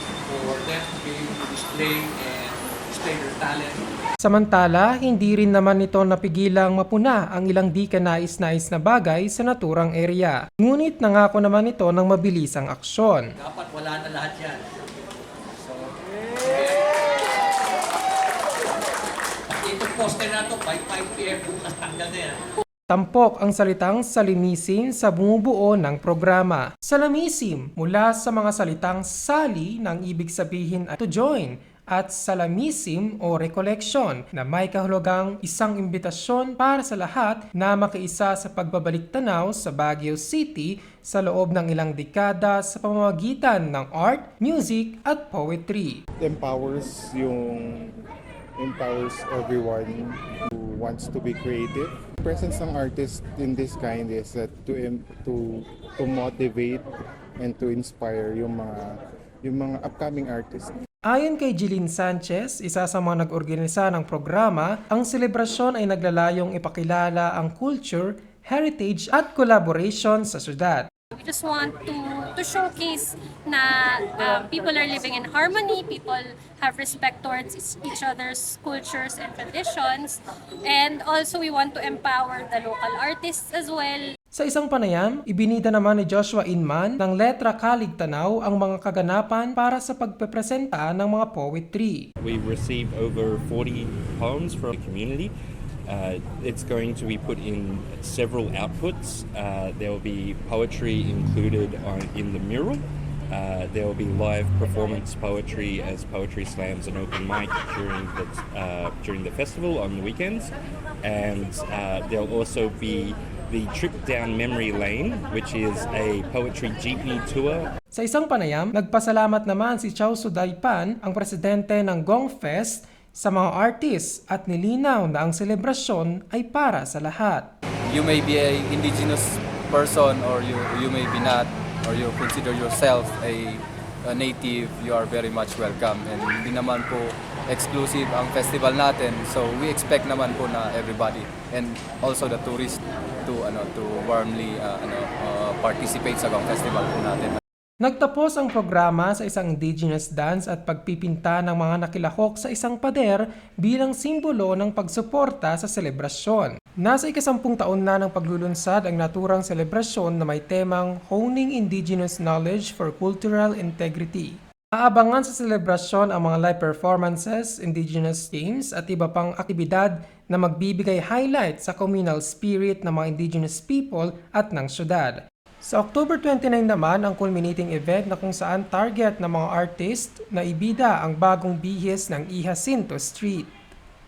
for them to be able to display and their talent. Samantala, hindi rin naman ito napigilang mapuna ang ilang di kanais-nais na bagay sa naturang area. Ngunit nangako naman ito ng mabilisang aksyon. Dapat wala na lahat yan. So, At itong poster na to, by 5 p.m. bukas tanggal na yan. Tampok ang salitang salimisim sa bumubuo ng programa. Salamisim mula sa mga salitang sali ang ibig sabihin ay to join at salamisim o recollection na may kahulugang isang imbitasyon para sa lahat na makiisa sa pagbabalik tanaw sa Baguio City sa loob ng ilang dekada sa pamamagitan ng art, music at poetry. empowers yung empowers everyone who wants to be creative. Presence ng artist in this kind is that to to to motivate and to inspire yung mga yung mga upcoming artists. Ayon kay Jeline Sanchez, isa sa mga nag-organisa ng programa, ang selebrasyon ay naglalayong ipakilala ang culture, heritage at collaboration sa syudad. We just want to to showcase na uh, people are living in harmony, people have respect towards each- other's cultures and traditions, and also we want to empower the local artists as well. Sa isang panayam, ibinida naman ni Joshua Inman ng Letra Kalig Tanaw ang mga kaganapan para sa pagpepresenta ng mga poetry. We received over 40 poems from the community. Uh, it's going to be put in several outputs. Uh, there will be poetry included on, in the mural. Uh, there will be live performance poetry as poetry slams and open mic during the uh, during the festival on the weekends, and uh, there'll also be the trip down memory lane, which is a poetry jeepney tour Sa isang panayam, nagpasalamat naman si Chow Sudaypan, ang presidente ng Gong Fest, sa mga artists at nilinaw na ang selebrasyon ay para sa lahat. you may be a indigenous person or you you may be not or you consider yourself a, a native you are very much welcome and hindi naman po exclusive ang festival natin so we expect naman po na everybody and also the tourists to ano to warmly uh, ano uh, participate sa Gong festival po natin Nagtapos ang programa sa isang indigenous dance at pagpipinta ng mga nakilahok sa isang pader bilang simbolo ng pagsuporta sa selebrasyon. Nasa ikasampung taon na ng paglulunsad ang naturang selebrasyon na may temang Honing Indigenous Knowledge for Cultural Integrity. Aabangan sa selebrasyon ang mga live performances, indigenous games at iba pang aktibidad na magbibigay highlight sa communal spirit ng mga indigenous people at ng syudad. Sa October 29 naman ang culminating event na kung saan target ng mga artist na ibida ang bagong bihis ng Jacinto Street.